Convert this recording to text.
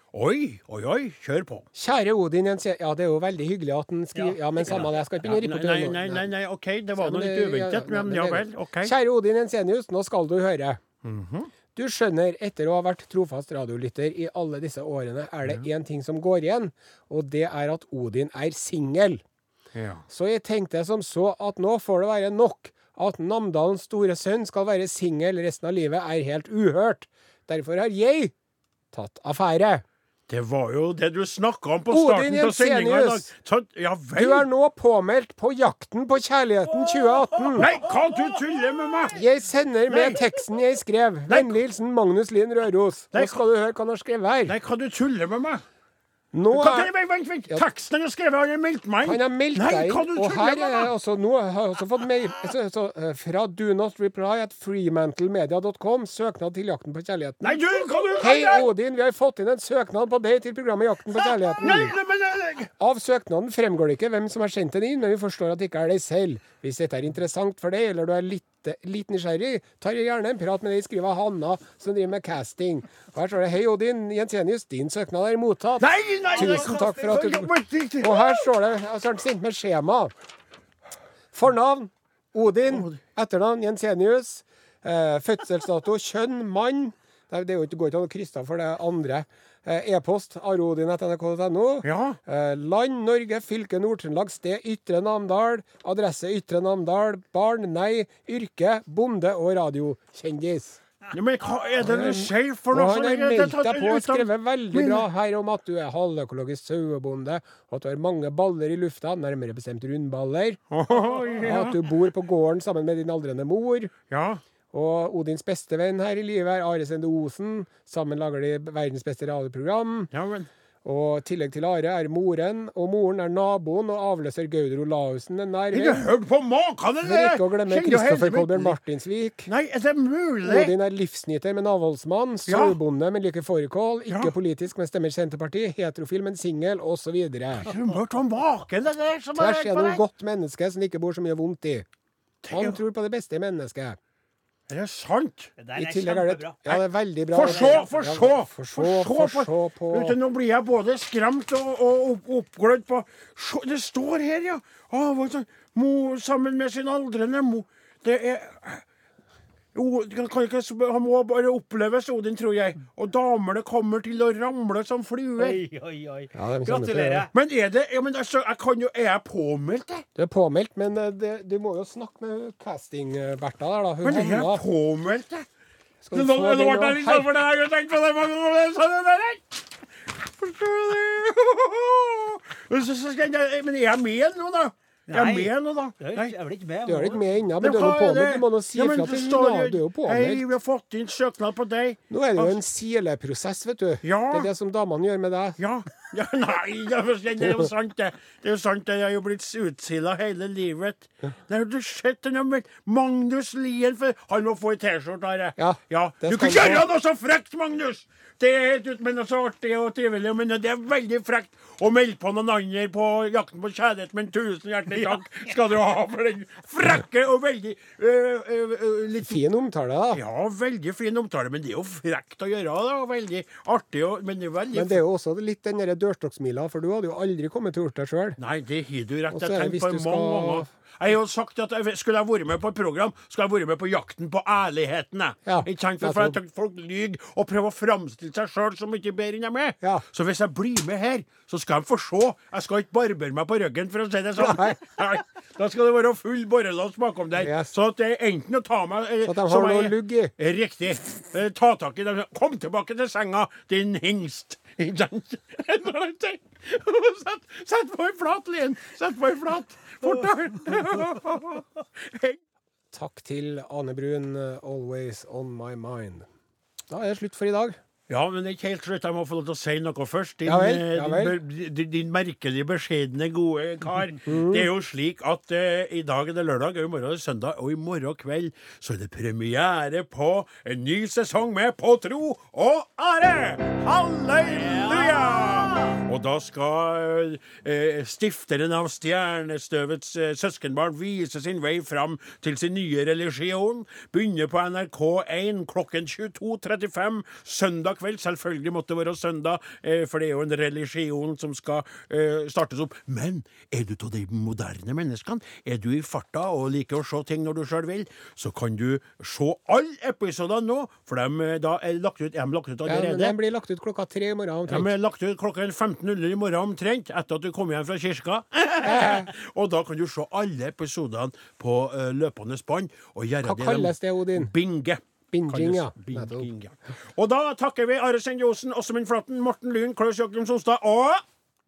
Oi, oi, oi. Kjør på. Kjære Odin Jensen Ja, det er jo veldig hyggelig at han skriver Ja, men samme det. Jeg skal ikke begynne å rippe nei, ut nei, nei, nei, OK. Det var nå litt uventet, men ja, vel. OK. Kjære Odin Jensenius, nå skal du høre. Mhm. Du skjønner, etter å ha vært trofast radiolytter i alle disse årene, er det én ting som går igjen, og det er at Odin er singel. Ja. Så jeg tenkte som så at nå får det være nok. At Namdalens store sønn skal være singel resten av livet, er helt uhørt. Derfor har jeg tatt affære. Det var jo det du snakka om på starten av sendinga i dag. Så, ja vel. Du er nå påmeldt på Jakten på kjærligheten 2018. Nei, hva du tuller med meg? Jeg sender med Nei. teksten jeg skrev. Vennlig hilsen Magnus Lien Røros. Nei. Nå skal du høre hva han har skrevet her. Nei, hva du tuller med meg? Nå er, vent, vent, vent. Teksten han har skrevet, har meldt meg han har meldt deg inn, og her er jeg altså nå har jeg også fått mail så, så, eh, fra do not reply at freemantlemedia.com. Søknad til Jakten på kjærligheten. Nei, du, hva du Hei, Odin. Vi har fått inn en søknad på deg til programmet Jakten på kjærligheten. Nei, men nei, Av søknaden fremgår det ikke hvem som har sendt den inn, men vi forstår at det ikke er deg selv. Hvis dette er interessant for deg, eller du er litt, litt nysgjerrig, tar jeg gjerne en prat med deg, skriver Hanna, som driver med casting. Og her står det Hei, Odin Jensenius, din søknad er mottatt. nei, nei, Tusen takk for at du Og her står det Jeg har sendt med skjema. Fornavn Odin. Etternavn Jensenius. Eh, fødselsdato kjønn mann. Det det går ikke an å krysse av for det andre. Eh, E-post arodin.nrk.no. Ja. Eh, land Norge, fylke Nord-Trøndelag, sted Ytre Namdal. Adresse Ytre Namdal. Barn, nei. Yrke bonde og radiokjendis. Ja, Men hva er det du sier for noe? han har er meldt deg på og skrevet veldig bra her om at du er halvøkologisk sauebonde, og at du har mange baller i lufta, nærmere bestemt rundballer. Og ja. at du bor på gården sammen med din aldrende mor. ja. Og Odins beste venn her i livet er Are Sende Osen. Sammen lager de verdens beste radioprogram. Ja, men Og i tillegg til Are er moren, og moren er naboen og avløser Gauder Olaussen en nær Har du hørt på maken, For eller? ikke å glemme Kristoffer Kolbjørn Martinsvik. Nei, er det mulig? Odin er livsnyter, men avholdsmann. Solbonde, Sauebonde, men liker fårikål. Ikke Ja. politisk, men stemmer Senterparti. Heterofil, men singel, osv. Hørt om maken, det der som Tvers er er noe godt menneske som ikke bor så mye vondt i. Han tror på det beste i mennesket. Er det sant? Det der I er tillegg er det kjempebra. Ja, det er veldig bra. Få se, få så! se! så, for se på Vet du, Nå blir jeg både skremt og, og opp, oppglødd på Se, Det står her, ja! Mo sammen med sin aldrende mor Det er Jo, kan kan ikke, Han må bare oppleves, Odin, tror jeg. Og damene kommer til å ramle som fluer. Oi, oi, oi. Ja, å Gratulerer. Men er det ja, men altså, jeg kan jo, Er jeg påmeldt, jeg? Du er påmeldt, men eh, det, du må jo snakke med casting-Bertha der, da. Hun Men er jeg Hanna. påmeldt, jeg? Skal Det du var få det den var nå? der liksom, for det her, jeg tenkte på det mange ganger. Sånn det der. Forstår du? Så, så skal jeg, men er jeg med nå, da? Er jeg Nei. med nå, da? Jeg er vel ikke med? Du er ikke med ennå, Men du er jo på påmeldt. Du må nå si ifra til står Nav. Du er jo Hei, vi har fått inn søknad på deg. Nå er det jo en sileprosess, vet du. Ja. Det er det som damene gjør med deg. Ja. ja nei, det er er jo sant, det. Det er jo sant, det. Jeg har jo blitt utsila hele livet. Det har du sett den Magnus Lien for Han må få ei T-skjorte, Are. Ja, ja. Du kan gjøre noe så frekt, Magnus! Det er helt ut, men så artig og trivelig. Men det er veldig frekt å melde på noen andre på Jakten på kjærlighet. Men tusen hjertelig takk skal du ha for den frekke og veldig øh, øh, litt Fin omtale, da. Ja, veldig fin omtale, men det er jo frekt å gjøre. Og veldig artig. Og, men det er veldig Men det er jo også litt den dørstokksmila, for du hadde jo aldri kommet til å gjort det sjøl. Nei, det har du rett Jeg tenkt på mange ganger. Jeg har sagt at jeg, skulle jeg vært med på et program, skulle jeg vært med på Jakten på ærligheten. jeg. Ja, Ikke sant? For, jeg folk lyver og prøver å framstille seg sjøl som ikke bedre enn de er. Ja. Så hvis jeg blir med her, så skal de få se. Jeg skal ikke barbere meg på ryggen, for å si det sånn. Nei. Da skal det være full borrelås bakom der. Yes. Så at det er enten å ta meg eh, Så de har noe å lugge i. Riktig. Eh, Ta tak i dem. Kom tilbake til senga, din hingst. Sett, på ei flat, Lien. Sett på ei flat. Fortere. Takk til Ane Brun, 'Always On My Mind'. Da er det slutt for i dag. Ja, men det er ikke helt slutt. Jeg må få lov til å si noe først. Din, Ja vel, eh, ja vel. din, din merkelig beskjedne, gode kar. Mm. Det er jo slik at uh, i dag er det lørdag, og i morgen er det søndag, og i morgen kveld så er det premiere på en ny sesong med På tro og ære! Halleluja! Og da skal eh, stifteren av Stjernestøvets eh, søskenbarn vise sin vei fram til sin nye religion. Begynner på NRK1 klokken 22.35 søndag kveld. Selvfølgelig måtte det være søndag, eh, for det er jo en religion som skal eh, startes opp. Men er du av de moderne menneskene, er du i farta og liker å se ting når du sjøl vil, så kan du se alle episodene nå, for de eh, da er lagt ut, er de lagt ut Ja, men de blir lagt ut klokka tre i morgen De omtrent. er lagt ut klokka 15.00 i morgen omtrent, etter at du kom hjem fra kirka. og da kan du se alle episodene på uh, løpende bånd. Hva kalles det, Odin? Binge. Binging, ja. Binging, ja. Og da takker vi Are Sende Osen, Åsmund Flaten, Morten Lyn, Klaus Joakim Sonstad og